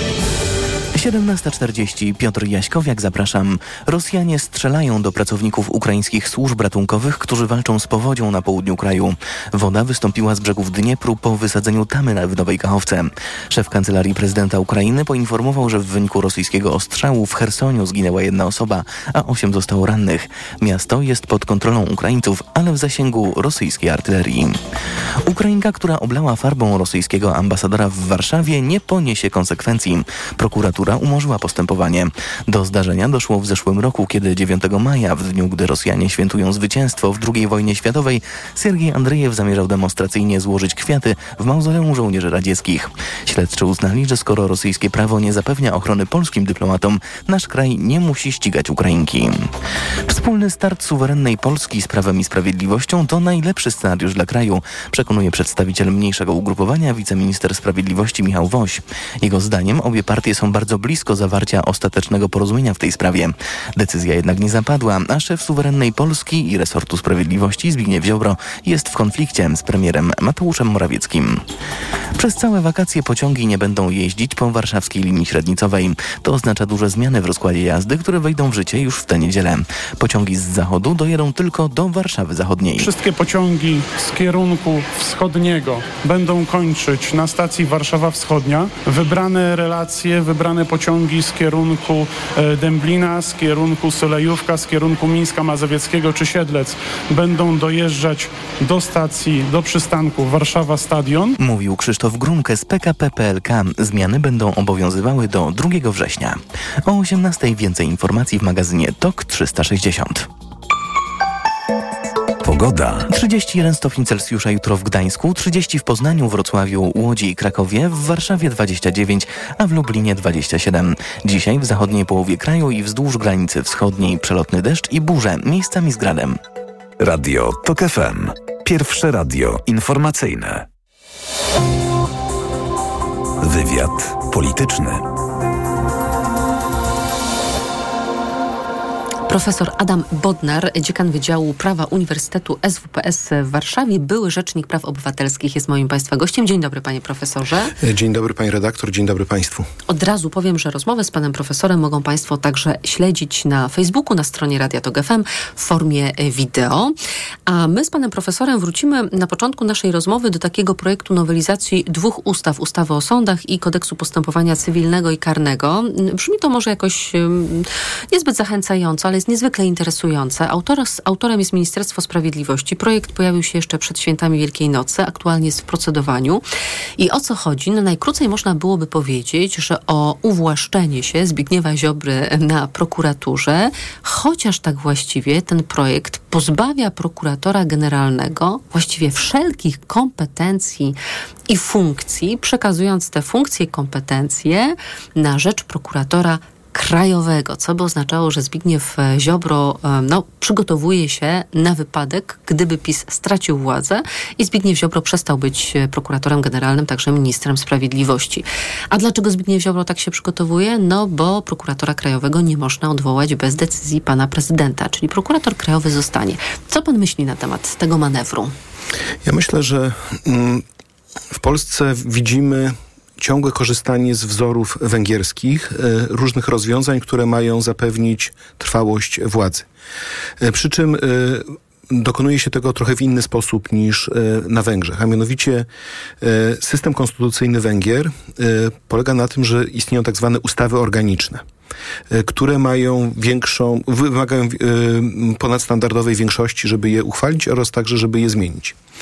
17.40. Piotr Jaśkowiak, zapraszam. Rosjanie strzelają do pracowników ukraińskich służb ratunkowych, którzy walczą z powodzią na południu kraju. Woda wystąpiła z brzegów Dniepru po wysadzeniu tamy w Nowej Kachowce. Szef kancelarii prezydenta Ukrainy poinformował, że w wyniku rosyjskiego ostrzału w Chersoniu zginęła jedna osoba, a osiem zostało rannych. Miasto jest pod kontrolą Ukraińców, ale w zasięgu rosyjskiej artylerii. Ukrainka, która oblała farbą rosyjskiego ambasadora w Warszawie, nie poniesie konsekwencji. Prokuratura umorzyła postępowanie. Do zdarzenia doszło w zeszłym roku, kiedy 9 maja, w dniu, gdy Rosjanie świętują zwycięstwo w II wojnie światowej, Siergiej Andrzejew zamierzał demonstracyjnie złożyć kwiaty w mauzoleum żołnierzy radzieckich. Śledczy uznali, że skoro rosyjskie prawo nie zapewnia ochrony polskim dyplomatom, nasz kraj nie musi ścigać Ukrainki. Wspólny start suwerennej Polski z Prawem i Sprawiedliwością to najlepszy scenariusz dla kraju, przekonuje przedstawiciel mniejszego ugrupowania wiceminister sprawiedliwości Michał Woś. Jego zdaniem obie partie są bardzo blisko zawarcia ostatecznego porozumienia w tej sprawie. Decyzja jednak nie zapadła, a szef suwerennej Polski i resortu sprawiedliwości Zbigniew Ziobro jest w konflikcie z premierem Mateuszem Morawieckim. Przez całe wakacje pociągi nie będą jeździć po warszawskiej linii średnicowej. To oznacza duże zmiany w rozkładzie jazdy, które wejdą w życie już w tę niedzielę. Pociągi z zachodu dojedą tylko do Warszawy Zachodniej. Wszystkie pociągi z kierunku wschodniego będą kończyć na stacji Warszawa Wschodnia. Wybrane relacje, wybrane pociągi z kierunku e, Dęblina, z kierunku Solejówka, z kierunku Mińska Mazowieckiego czy Siedlec będą dojeżdżać do stacji, do przystanku Warszawa Stadion. Mówił Krzysztof Grunke z PKP PLK. Zmiany będą obowiązywały do 2 września. O 18 więcej informacji w magazynie TOK 360. Pogoda. 31 stopni Celsjusza jutro w Gdańsku, 30 w Poznaniu, Wrocławiu, Łodzi i Krakowie, w Warszawie 29, a w Lublinie 27. Dzisiaj w zachodniej połowie kraju i wzdłuż granicy wschodniej przelotny deszcz i burze, miejscami z gradem. Radio TOK FM. Pierwsze radio informacyjne. Wywiad polityczny. Profesor Adam Bodnar, dziekan Wydziału Prawa Uniwersytetu SWPS w Warszawie, były Rzecznik Praw Obywatelskich, jest moim Państwa gościem. Dzień dobry, panie profesorze. Dzień dobry, pani redaktor, dzień dobry państwu. Od razu powiem, że rozmowę z panem profesorem mogą państwo także śledzić na Facebooku, na stronie Radia Tok FM w formie wideo. A my z panem profesorem wrócimy na początku naszej rozmowy do takiego projektu nowelizacji dwóch ustaw, ustawy o sądach i kodeksu postępowania cywilnego i karnego. Brzmi to może jakoś niezbyt zachęcająco, ale jest niezwykle interesujące. Autor, autorem jest Ministerstwo Sprawiedliwości. Projekt pojawił się jeszcze przed świętami Wielkiej Nocy, aktualnie jest w procedowaniu. I o co chodzi? No najkrócej można byłoby powiedzieć, że o uwłaszczenie się Zbigniewa Ziobry na prokuraturze, chociaż tak właściwie ten projekt pozbawia prokuratora generalnego właściwie wszelkich kompetencji i funkcji, przekazując te funkcje i kompetencje na rzecz prokuratora krajowego, co by oznaczało, że Zbigniew Ziobro no, przygotowuje się na wypadek, gdyby PiS stracił władzę i Zbigniew Ziobro przestał być prokuratorem generalnym, także ministrem sprawiedliwości. A dlaczego Zbigniew Ziobro tak się przygotowuje? No bo prokuratora krajowego nie można odwołać bez decyzji pana prezydenta, czyli prokurator krajowy zostanie. Co pan myśli na temat tego manewru? Ja myślę, że mm, w Polsce widzimy ciągłe korzystanie z wzorów węgierskich, różnych rozwiązań, które mają zapewnić trwałość władzy. Przy czym dokonuje się tego trochę w inny sposób niż na Węgrzech. A mianowicie system konstytucyjny Węgier polega na tym, że istnieją tak zwane ustawy organiczne które mają większą, wymagają ponadstandardowej większości, żeby je uchwalić oraz także, żeby je zmienić.